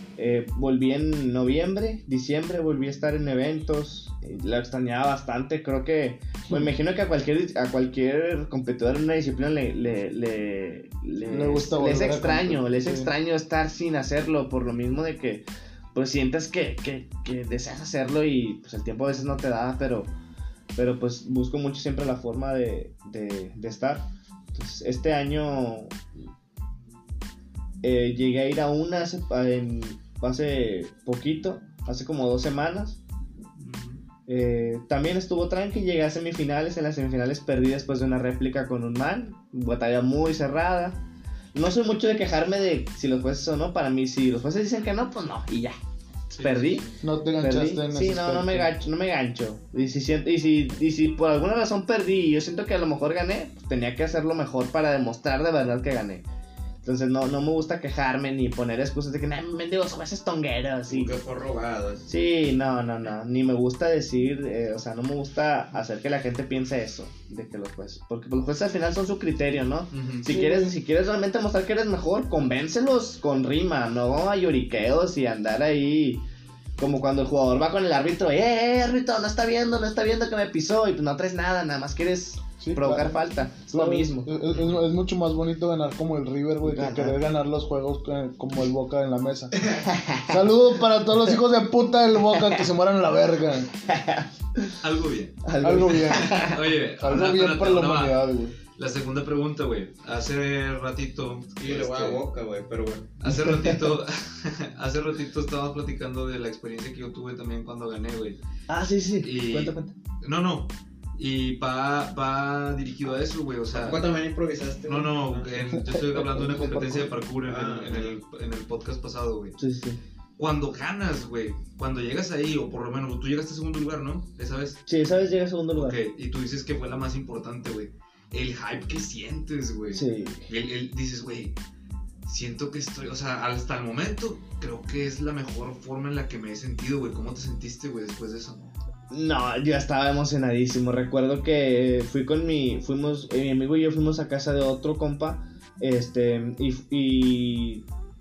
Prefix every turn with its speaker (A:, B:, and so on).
A: eh, volví en noviembre, diciembre, volví a estar en eventos. eh, La extrañaba bastante, creo que, me imagino que a cualquier, a cualquier competidor en una disciplina le, le, le,
B: Le gusta
A: extraño,
B: competir,
A: le es
B: sí.
A: extraño estar sin hacerlo, por lo mismo de que pues sientes que, que, que deseas hacerlo y pues el tiempo a veces no te da, pero, pero pues busco mucho siempre la forma de, de, de estar. Entonces, este año eh, llegué a ir a una hace, hace poquito, hace como dos semanas. Eh, también estuvo tranqui, llegué a semifinales, en las semifinales perdí después de una réplica con un man, batalla muy cerrada. No soy mucho de quejarme de si los jueces o no, para mí si los jueces dicen que no, pues no, y ya.
C: Sí.
A: Perdí,
B: No te
A: perdí.
B: enganchaste en
A: Sí, no, no me gancho, no me gancho. Y si, y, si, y si por alguna razón perdí y yo siento que a lo mejor gané, pues tenía que hacerlo mejor para demostrar de verdad que gané. Entonces no, no me gusta quejarme ni poner excusas de que, nah, mendigos, jueces tongueros. Sí.
D: Que fue robado. así.
A: sí, no, no, no. Ni me gusta decir, eh, o sea, no me gusta hacer que la gente piense eso, de que los jueces. Porque los jueces al final son su criterio, ¿no? Si
B: Sí,
A: quieres, si quieres realmente mostrar que eres mejor, convéncelos con rima, no a lloriqueos y andar ahí como cuando el jugador va con el árbitro, eh, eh, árbitro, no está viendo, no está viendo que me pisó y pues no traes nada, nada más quieres
B: Sí,
A: provocar
B: claro.
A: falta. Es
B: Claro,
A: lo mismo.
B: Es, es- es mucho más bonito ganar como el River, güey, que
A: Ganar.
B: querer ganar los juegos que- como el Boca en la mesa. Saludos para todos los hijos de puta del Boca que se mueran a la verga.
C: Algo bien.
B: Algo bien.
C: Oye,
B: Algo bien para la humanidad, güey.
C: La segunda pregunta, güey. Hace ratito.
D: Yo le voy a
C: este,
D: boca, güey, pero bueno.
C: Hace ratito, hace ratito estábamos platicando de la experiencia que yo tuve también cuando gané, güey.
A: Ah, sí, sí.
C: Y-
A: Cuenta, cuenta.
C: No, no. Y va, va dirigido a eso, güey. O sea,
D: ¿Cuánto también improvisaste?
C: no, no. En- yo estoy hablando de una competencia de parkour en,
D: Ah.
C: el, en, el, en el podcast pasado, güey.
A: Sí, sí.
C: Cuando ganas, güey. Cuando llegas ahí, o por lo menos tú llegaste a segundo lugar, ¿no? Esa vez.
A: Sí, esa vez llega a segundo lugar.
C: Ok, y tú dices que fue la más importante, güey. El hype que sientes, güey.
A: Sí.
C: El, el- dices, güey, siento que estoy, o sea, hasta el momento creo que es la mejor forma en la que me he sentido, güey. ¿Cómo te sentiste, güey, después de eso?
A: No, yo estaba emocionadísimo. Recuerdo que fui con mi, fuimos, eh, mi amigo y yo fuimos a casa de otro compa, este, y, y